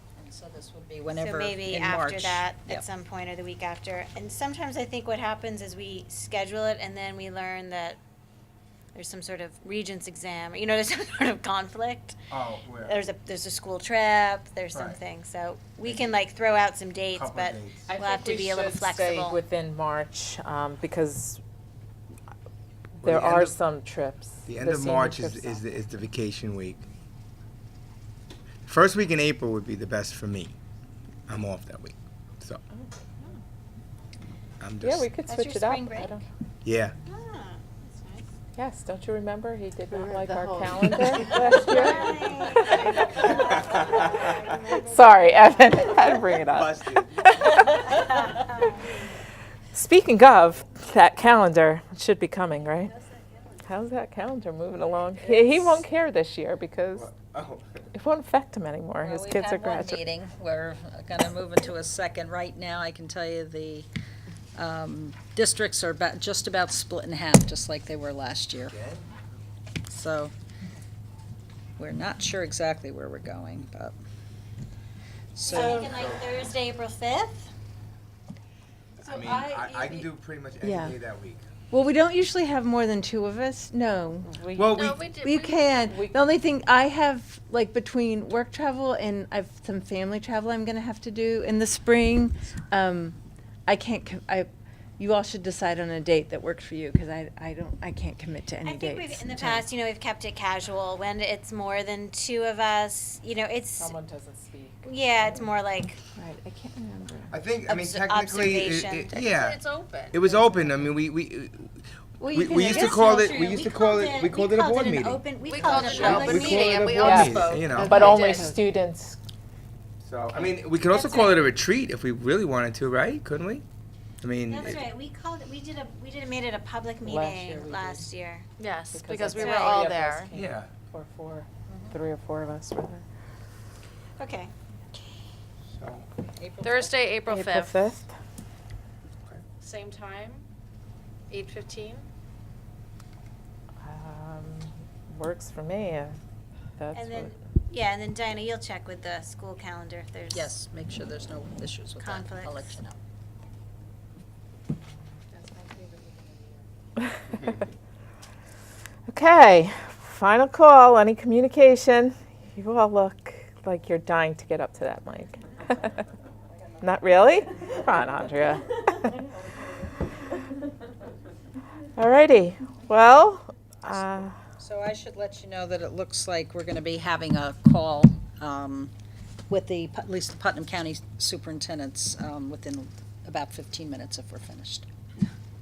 And so this would be whenever So maybe in after March. that, Yep. at some point or the week after. And sometimes I think what happens is we schedule it and then we learn that there's some sort of regents exam, you know, there's some sort of conflict. Oh, where? There's a, there's a school trip, there's Right. something, so we can like throw out some dates, Couple but dates. I we'll have think to we be a little should stay flexible. within March, um, because Well, there the end are of- some trips. The end of senior March trips is, are- is, the, is the vacation week. First week in April would be the best for me. I'm off that week, so. I'm Yeah, just, we could That's your switch it up. spring I break. don't- yeah, Ah, that's nice. Yes, don't you remember? He did not Remember like the our whole- calendar Right. last year. Sorry, Evan, I had to bring it up. Busted. Speaking of, that calendar should be coming, right? How's that calendar moving along? He, he won't care this year because oh, it won't affect him anymore. Well, His we've kids had are one graduating. meeting. We're gonna move into a second. Right now, I can tell you the, um, districts are about, just about split in half, just like they were last year. So, we're not sure exactly where we're going, but. So So, thinking like Thursday, April fifth? I mean, I, I can do pretty much any Yeah. day that week. Well, we don't usually have more than two of us. No, Well, we, we can. The only thing I have, like, between work travel and I've some family travel I'm gonna have to do in the spring. Um, I can't. Com- I, you all should decide on a date that works for you because I, I don't, I can't commit to any I think we've, dates. in the until- past, you know, we've kept it casual. When it's more than two of us, you know, it's, Someone doesn't speak. yeah, it's more like, Right, I can't remember. I think, I mean, Obs- technically, it- observation. it- yeah, It's open. it was open. I mean, we, we, Well, we, we used to call it, we used to call it, we called it a board an meeting. open- We We called it a public We meeting. called meeting, it a and we board all meeting, spoke. You know. But They only did. students. So, I mean, we could also That's call right. it a retreat if we really wanted to, right? Couldn't we? I mean, That's it- right, we called it, we did a, we did, made it a public Last year we meeting did. last year. Yes, because because we that's were right. all there. yeah. Or four, Mm-hmm. three or four of us were there. Okay. So, Thursday, April April fifth. fifth. Same time, eight fifteen. Um, works for me. uh, That's And then, what- yeah, and then Diana, you'll check with the school calendar if there's. yes, make sure there's no issues with that. I'll let you know. Okay, final call, any communication? You all look like you're dying to get up to that mic. Not really? Come on, Andrea. Alrighty, well, uh, So I should let you know that it looks like we're gonna be having a call um, with the, Put- at least the Putnam County superintendents um, within about 15 minutes if we're finished.